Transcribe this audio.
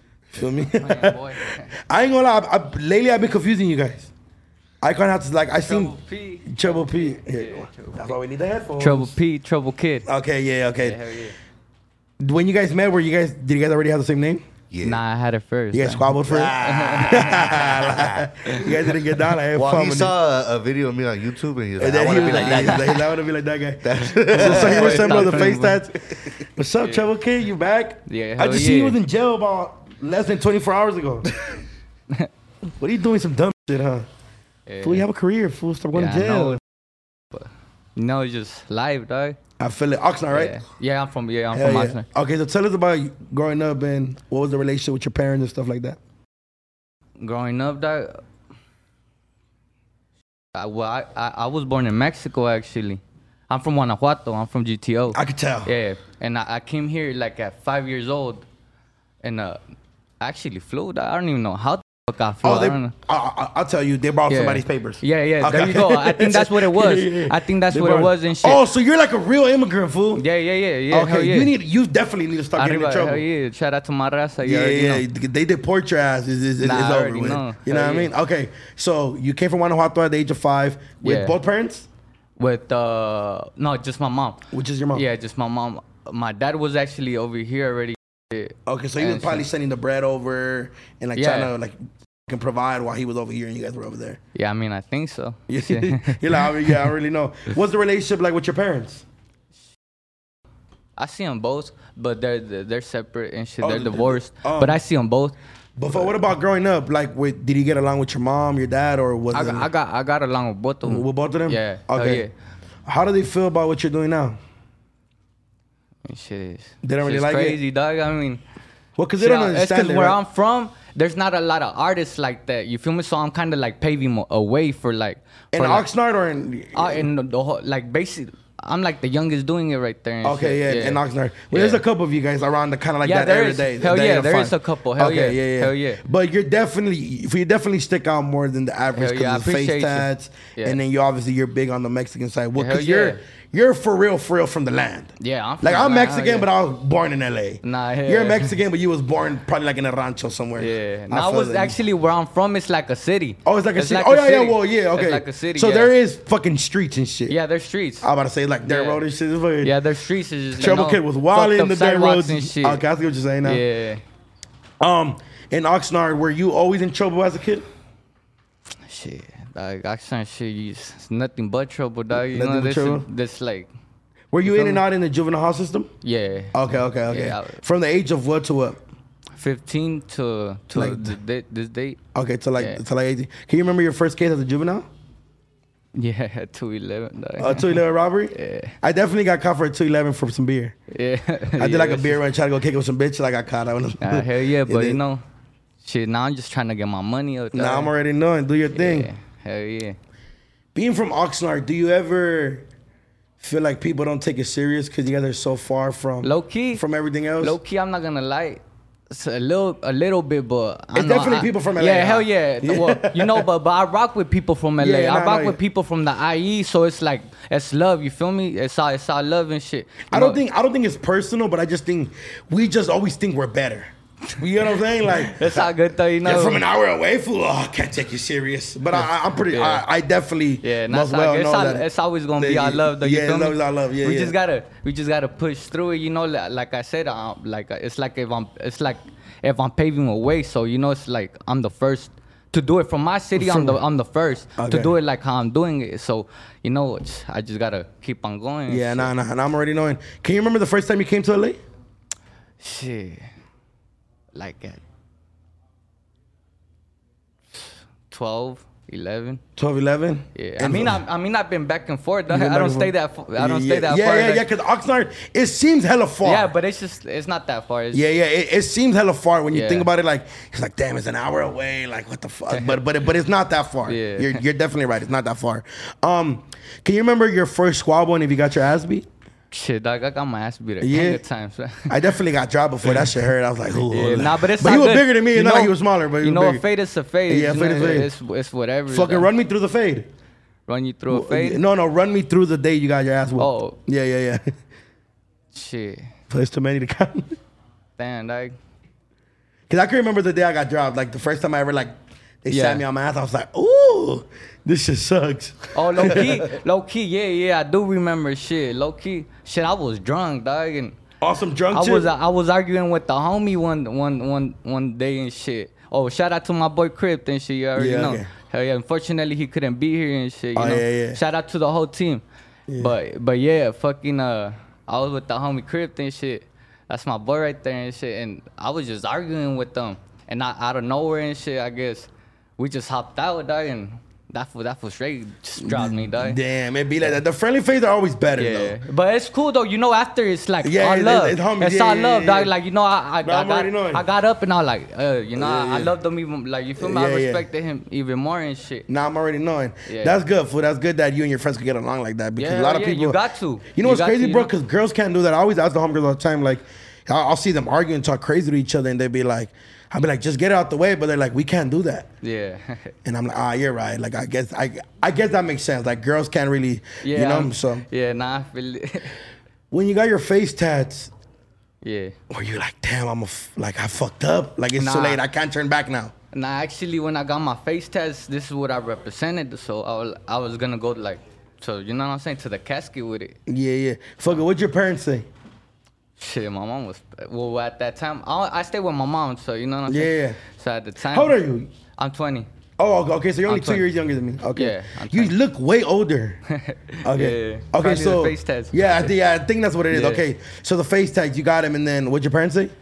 Feel me? Man, boy. I ain't gonna lie. I, I, lately, I've been confusing you guys. I kind of have to like. I seen Trouble Trouble P. P. Yeah, Yeah, Trouble that's why we need the headphones. Trouble P, Trouble Kid. Okay, yeah, okay. Yeah, hell yeah. When you guys met, were you guys? Did you guys already have the same name? Yeah. Nah, I had it first. You guys man. squabbled for it. you guys didn't get down. Like, have Well, fun he with saw a, a video of me on YouTube and he was it. And like, I then want he to was be like, like that. that guy. I want to be like that guy. so, so he was sending the face tats. What's up, Trouble Kid? You back? Yeah, I hell just see you yeah. was in jail about less than 24 hours ago. what are you doing? Some dumb shit, huh? Yeah. Fool, you have a career. Fool, stop going Yeah, to I know, jail. but- No, it's just live, dog. I, feel it. Oxnard, right? Yeah. yeah, I'm from yeah, I'm Hell from yeah. Oxnard. Okay, so tell us about you growing up and what was the relationship with your parents and stuff like that. Growing up, dog. I, well, I, I I was born in Mexico actually. I'm from Guanajuato. I'm from GTO. I could tell. Yeah, and I, I came here like at five years old, and uh, I actually flew. dog. I don't even know how the fuck I flew. Oh, they, I don't know. I, I, I'll tell you, they brought somebody's papers. Yeah, yeah. There Okay. you go. I think that's what it was. I think that's They what it brought- was and shit. Oh, so you're like a real immigrant, fool. yeah, yeah, yeah, yeah. okay, hell yeah. you need, you definitely need to start getting in Arriba, trouble. hell yeah. Shout out to my raza. You Yeah, already yeah, know. yeah. They deport your ass. It's, it's, it's Nah, I over already with. know. You know Hell what I mean? yeah. Okay, so you came from Guanajuato at the age of five with Yeah. both parents, With uh, no, just my mom. which is your mom. Yeah, just my mom. My dad was actually over here already. Okay, so you was And probably she- sending the bread over and like Yeah. trying to like can provide while he was over here and you guys were over there. Yeah, I mean, I think so. you're Shit. like, I mean, yeah, I really know. What's the relationship like with your parents? I see them both, but they're they're they're separate and shit. Oh, they're the- the- divorced, oh. but I see them both. Before, what about growing up? Like, with did you get along with your mom, your dad, or was I it got, I got I got along with both of them. Mm. with both of them? Yeah. hell Okay. yeah. How do they feel about what you're doing now? And Shit is. They don't really shit's like it? crazy, dog. I mean, Well, because they shit, don't I- it's understand it, where right? I'm from, there's not a lot of artists like that. You feel me? So I'm kind of like paving mo- a way for like. in for, like, Oxnard or in uh, and the, the whole, like basic. I'm like the youngest doing it right there. and Okay, shit. yeah, in Oxnard. Well, there's Yeah. a couple of you guys around the kind of like Yeah, that there every is. day. Hell that yeah, you're there fine. is a couple. Hell yeah, yeah, yeah, hell yeah. But you're definitely, you definitely stick out more than the average Hell because yeah, I of the face appreciate you. tats, Yeah. and then you obviously you're big on the Mexican side. Well, Yeah, hell because you're yeah. you're for real, for real from the land. Yeah, I'm from like the I'm land, Mexican, hell yeah. but I was born in L.A. Nah, hell you're yeah. Mexican, but you was born probably like in a rancho somewhere. Yeah, I now I feel was that. actually where I'm from. It's like a city. Oh, it's like a city. oh yeah, city. yeah. Well, yeah. Okay. It's like a city. So yeah. there is fucking streets and shit. Yeah, there's streets. I'm about to say like dirt Yeah. road and shit. It's fucking- Yeah, there's streets. Is just, Trouble you know, Kid was wild fucked in up the Oh, dirt sidewalks roads. and shit. Okay, I see what you're saying now. Yeah. Um, in Oxnard, were you always in trouble as a kid? Shit, like I said, shit, you, it's nothing but trouble, dog. You Nothing know but this, trouble? this like, Were you You in and feel out in the juvenile hall system? yeah, Okay, okay, okay. Yeah, I- From the age of what to what? 15 to to Like- the date, this date. Okay, to like Yeah. to like 18. Can you remember your first case as a juvenile? Yeah, to 11, dog. A 211 robbery? Yeah. I definitely got caught for a 211 for some beer. yeah, I did like a beer run, tried to go kick with some bitch, like I caught. I was- Nah, hell yeah, And but you then- know, shit. Now I'm just trying to get my money up. Now dog. I'm already knowing. Do your thing. Yeah, hell yeah. Being from Oxnard, do you ever feel like people don't take it serious because you guys are so far from Low key. from everything else? Low key, I'm not gonna lie. It's a little, a little bit, but I It's know definitely I- people from LA, Yeah, huh? hell yeah. Yeah. Well, you know, but but I rock with people from LA. Yeah, nah, I rock nah, with yeah. people from the IE, so it's like it's love. You feel me? It's all, it's all love and shit. You I don't know, think I don't think it's personal, but I just think we just always think we're better. You know what I'm saying? Like it's all good though. You know, you're from an hour away, fool. Oh, I can't take you serious. But I, I, I'm pretty. Yeah. I, I definitely yeah, nah, must it's, all well good. know it's, all- that. it's always gonna that be our you- love. Though, you yeah, feel love me? is our love. Yeah, we yeah. just gotta, we just gotta push through it. You know, like, like I said, um, like uh, it's like if I'm, it's like if I'm paving a way. So you know, it's like I'm the first to do it from my city. I'm the, I'm the first Okay. to do it like how I'm doing it. So you know, it's, I just gotta keep on going. and Yeah, shit. nah, nah, nah. I'm already knowing. Can you remember the first time you came to LA? Shit. Like at 12, 11. 12, 11? Yeah. I mean, I, I mean, I've been back and forth. dog. You go I back don't and stay forth. that. Far, I don't yeah, stay that yeah, far. Yeah, like- yeah, Because Oxnard, it seems hella far. Yeah, but it's just it's not that far. It's, Yeah, yeah, it, it seems hella far when you Yeah. think about it. Like it's like, damn, it's an hour away. Like what the fuck? But but it- but it's not that far. Yeah. you're, you're definitely right. It's not that far. Um, can you remember your first squabble and if you got your ass beat? Shit, dog, I got my ass beat a Yeah. yeah. times. man. I definitely got dropped before that shit hurt. I was like, ooh, Yeah, nah, but it's but all he was good. bigger than me. You It's not like know- he was smaller, but he you was know, a bigger. fade is a fade. Yeah, you fade know, is fade. It's, it's whatever. Fucking dog. run me through the fade. Run you through a fade? No, no, run me through the day you got your ass whooped. Oh. Yeah, yeah, yeah. Shit. There's too many to count. Damn, like, Cause I can remember the day I got dropped. Like the first time I ever like they Yeah. sat me on my ass. I was like, ooh, this shit sucks. oh, low key, low key, yeah, yeah, I do remember shit. Low key, shit, I was drunk, dog, and Awesome drunk I shit. was I was arguing with the homie one one one one day and shit. Oh, shout out to my boy Crypt and shit. You already Yeah, know. okay. Hell yeah. Unfortunately, he couldn't be here and shit. You Oh, know. yeah, yeah. Shout out to the whole team. But but yeah, fucking uh, I was with the homie Crypt and shit. That's my boy right there and shit. And I was just arguing with them, and I, out of nowhere and shit. I guess we just hopped out, dog, and that fool that fool straight just dropped me, dog. Damn, it be like that. The friendly fades are always better Yeah, though. but it's cool though. You know, after it's like Yeah, all it's- love. it's It's, humble. Yeah, all yeah, love, yeah, dog. yeah. Like you know, I I, Bro, I I'm already knowing. got I got up and I like uh, you know Yeah, I, I yeah. love them even like you feel me. I Yeah, yeah. respected him even more and shit. Now I'm already knowing. Yeah. That's good, fool. That's good that you and your friends can get along like that because Yeah, a lot of yeah, people. you got to. You know You what's got crazy, to, you bro? know? Because girls can't do that. I always ask the homegirls all the time. Like, I'll, I'll see them arguing, talk crazy to each other, and they'd be like, "I'll be like, just get out the way," but they're like, "We can't do that." Yeah, And I'm like, "Ah, you're right. Like, I guess I, I guess that makes sense. Like, girls can't really, yeah. you know." I'm- So yeah, nah, I feel it. when you got your face tats, yeah. were you like, "Damn, I'm a f- like I fucked up. Like it's too Nah. late. I can't turn back now." Nah, actually, when I got my face test, this is what I represented. So I was, I was gonna go like, so you know what I'm saying to the casket with it. Yeah, yeah. Fuck it. What'd your parents say? Shit, my mom was well at that time. I, I stayed with my mom, so you know what I'm saying. Yeah. So at the time, How old are you? I'm 20. Oh, okay, okay. So you're only I'm two 20. years younger than me. Okay. Yeah, I'm you 20. look way older. Okay. Yeah, yeah. Okay. Probably the so face tats. yeah, I think yeah, I think that's what it is. Yeah. Okay. So the face tag you got him, and then what'd your parents say?